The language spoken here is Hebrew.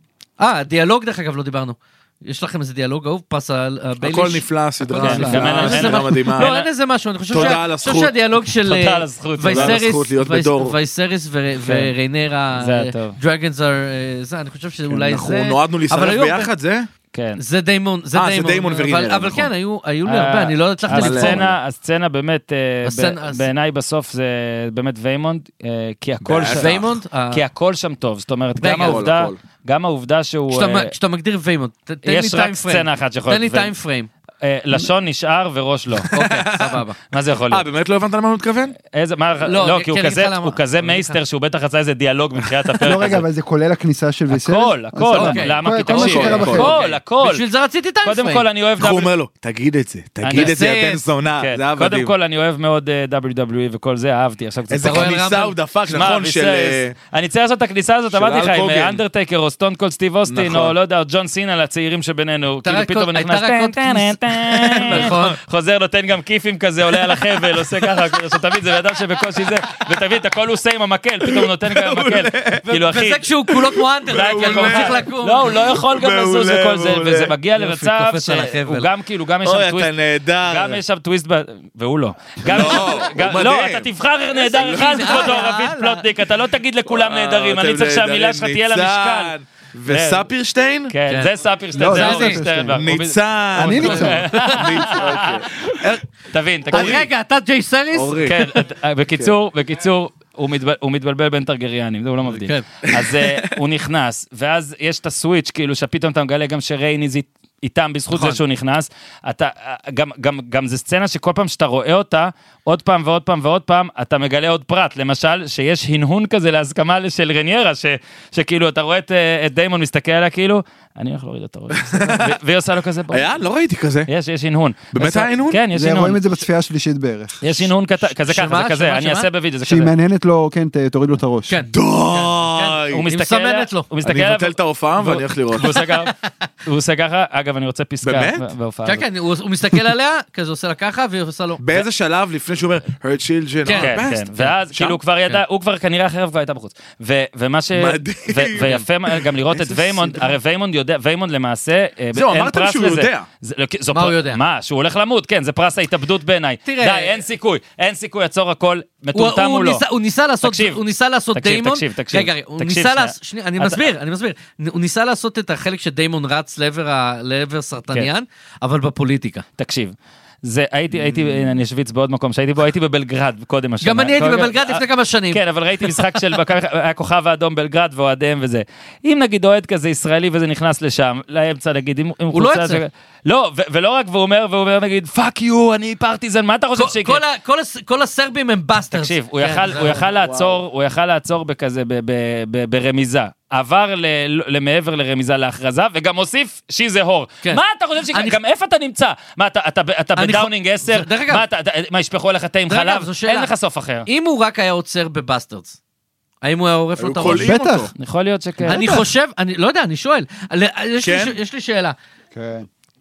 אה, הדיאלוג, דרך אגב, לא דיברנו. יש לכם איזה דיאלוג אהוב? פרס הבייליש? הכל נפלא, סדרה נפלא. כן, גם אין- נפלאה, אין- סדרה מדהימה. לא, אין איזה משהו, אני חושב תודה שה- על אני חושב הזכות. שהדיאלוג של תודה אה, על הזכות, תודה על הזכות להיות וייס- בדור. וייסריס ו- וריינרה, זה היה טוב. דרגנס, אה, זה, אני חושב שאולי כן, אנחנו זה... נועדנו אבל להסתרף היו הרבה- ביחד, זה? כן. זה דיימון, זה אה, זה דיימון. דיימון אבל- וריינרה, אבל נכון. כן, היו היו לי אה, הרבה, אני לא הצלחתי לבחור. הסצנה, הסצנה באמת, אה, הסצנה- ב- הס- בעיניי בסוף זה באמת ויימונד, אה, כי הכל בטח. שם, ויימונד, אה, כי הכל שם טוב, זאת אומרת, גם הכל, העובדה, הכל. גם העובדה שהוא, כשאתה אה, מג- כשאתה מגדיר ויימונד, ת- תן לי יש רק טיים פריים. סצנה אחת שיכול תן לי להיות, טיים פריים. אה, לשון נשאר וראש לא. אוקיי, סבבה. מה זה יכול אה, להיות? באמת לא הבנת למה הוא מתכוון? איזה, מה, לא, לא, כי הוא כן, אני כזה- אגיד לך הוא למה. כזה אני אגיד לך. מייסטר שהוא בטח עשה איזה דיאלוג מתחילת הפרק. לא, רגע, הזה. אבל זה כולל הכניסה של ויסל? כן, הכל, הכל, אוקיי. למה כל- כי כל מה תקשיב, שקרה בחדר. הכל, הכל. בשביל זה רציתי טיימפריים. קודם כל אני אוהב איך הוא W- אומר לו, תגיד את זה, תגיד אני- את זה, זה- יא בן זונה, כן, אה, זה היה קודם מדהים. כל אני אוהב מאוד אה, WWE וכל זה, אהבתי, עכשיו קצת... איזה אתה רואה, כניסה רמבל? הוא דפק, שמע, נכון, ביסס. של... אה, אני צריך לעשות את הכניסה הזאת, של אמרתי לך, אל עם הוגן. אה, אנדרטייקר או סטון קולד סטיב אוסטין, נכון. או לא יודע, או ג'ון סינה לצעירים שבינינו, כאילו רק פתאום עוד- נכנס, הייתה רק טן, עוד טן, כניסה. טן, נכון. חוזר, נותן גם כיפים כזה, עולה על החבל, עושה ככה, כאילו, שתבין, זה בן אדם שבקושי זה, ותבין, את הכל הוא עושה עם המקל, פתאום הוא נותן גם עם המקל, כאילו, אחי, וזה כשהוא כולו כמו אנדרטייקר, הוא ממשיך לקום. לא, הוא לא יכול גם לזוז מעולה, וכל זה, מעולה. וזה מגיע יופי, למצב קופץ על שהוא החבל. גם כאילו, גם יש אוי, שם אתה טוויסט, נהדר. גם יש שם טוויסט, ב- והוא לא. גם- הוא גם- לא, מדהים. אתה תבחר נהדר אחד, גזען, כבודו ערבית יאללה. פלוטניק, אתה לא תגיד לכולם נהדרים, אתם אני צריך שהמילה נהדרים. שלך תהיה לה משקל. ניצן וספירשטיין? כן, כן. זה ספירשטיין, לא, זה זה אורן ספירשטיין. שטרנברג. הוא בדיוק- ניצן. אני אוקיי. ניצן. תבין, אז תקשיב. רגע, אתה ג'יי סריס? אורי. כן, את- בקיצור, כן. בקיצור, הוא מתבל- הוא מתבלבל בין טרגריאנים, זה הוא לא מבדיל. כן. אז אה, הוא נכנס, ואז יש את הסוויץ', כאילו, שפתאום אתה מגלה גם שרייניז אית- איתם בזכות זה נכון. שהוא נכנס. אתה, אה, גם- גם- גם זו סצנה שכל פעם שאתה רואה אותה, עוד פעם ועוד פעם ועוד פעם, אתה מגלה עוד פרט. למשל, שיש הנהון כזה להסכמה של רניירה, ש- שכאילו, אתה רואה את, אה, את דיימון מסתכל עליה, כאילו, אני הולך להוריד את הראש. ו- והיא עושה לו כזה, "בוא." היה? לא ראיתי כזה. יש, יש הנהון. באמת היה הנהון? כן, יש זה, הנהון. רואים את זה בצפייה השלישית בערך. יש הנהון קטן, כזה שמה? ככה, זה כזה, שמה? אני שמה? אעשה בווידאו, זה שהיא כזה. מהנהנת לו, כן, ת- תוריד לו את הראש. כן. די! כן, הוא היא מסתכל עליה, מסמנת לו. הוא מסתכל אני עליה, מבטל את ההופעה ואני הולך לראות. והוא עושה ככה, הוא עושה ככה, אגב, אני רוצה פסקה באמת? בה- בהופעה כן, הזאת. כן, הוא הוא מסתכל עליה, כזה עושה לה ככה, והיא עושה לו... באיזה שלב לפני שהוא אומר, her children כן, כן, are כן, best. ואז כאילו הוא כבר ידע, הוא כבר כנראה החרב כבר הייתה בחוץ. ו- ומה ש... מדהים. ו- ויפה מה- גם לראות את איזה ויימונד, סדרה. הרי ויימונד יודע, ויימונד למעשה, אה, זהו, אין אמרתם פרס שהוא לזה. יודע. זה- לא, כי זו מה פר- הוא יודע? מה, שהוא הולך למות, כן, זה פרס ההתאבדות בעיניי. די, תראה- אין סיכוי, אין סיכוי, עצור הכל, הוא- מטומטם הוא הוא לא. ניסה- הוא ניסה לעשות, תקשיב, הוא ניסה לעשות תקשיב, דיימון, תקשיב, תקשיב, רגע, רגע, הוא תקשיב ניסה שנייה. לעשות, שנייה, אני אתה- מסביר, אני מסביר, הוא ניסה לעשות את החלק שדיימון רץ לעבר ה- לעבר סרטניאן, אבל בפוליטיקה. תקשיב. זה, הייתי, הייתי, אני אשוויץ בעוד מקום שהייתי בו, הייתי בבלגרד קודם השנה. Mm. גם אני הייתי כל- בבלגרד לפני כמה שנים. לא, כן, אבל ראיתי משחק של מכבי חיפה, היה כוכב האדום בלגרד ואוהדיהם וזה. אם נגיד אוהד כזה ישראלי וזה נכנס לשם, לאמצע נגיד, אם הוא לא יוצא. לא, ו- ולא רק, והוא אומר, והוא אומר נגיד, פאק יו, אני פרטיזן, מה אתה חושב כל- שיקרה? כל ה- כל הס- כל הסרבים הם בסטרס. לא, כן. תקשיב, הוא כן, יכל- זה- הוא יכל לעצור, הוא יכל לעצור בכזה, ב- ב- ב- ברמיזה. עבר ל- למעבר לרמיזה להכרזה, וגם הוסיף שיזה הור. כן. מה אתה חושב שיקרה? אני- גם איפה אתה נמצא? מה, אתה- אתה ב- אתה אני חו- בדאונינג 10? זה- דרך אגב- מה, אתה- אתה- מה, ישפכו עליך תה עם דרך אגב, חלב? זו שאלה. אין לך סוף אחר. אם הוא רק היה עוצר בבסטרדס, האם הוא היה עורף לו היו את הראש? קולעים אותו. בטח. יכול להיות שכן. אני חושב, אני לא יודע, אני שואל. ל- יש לי כן? ש- יש לי שאלה. כן.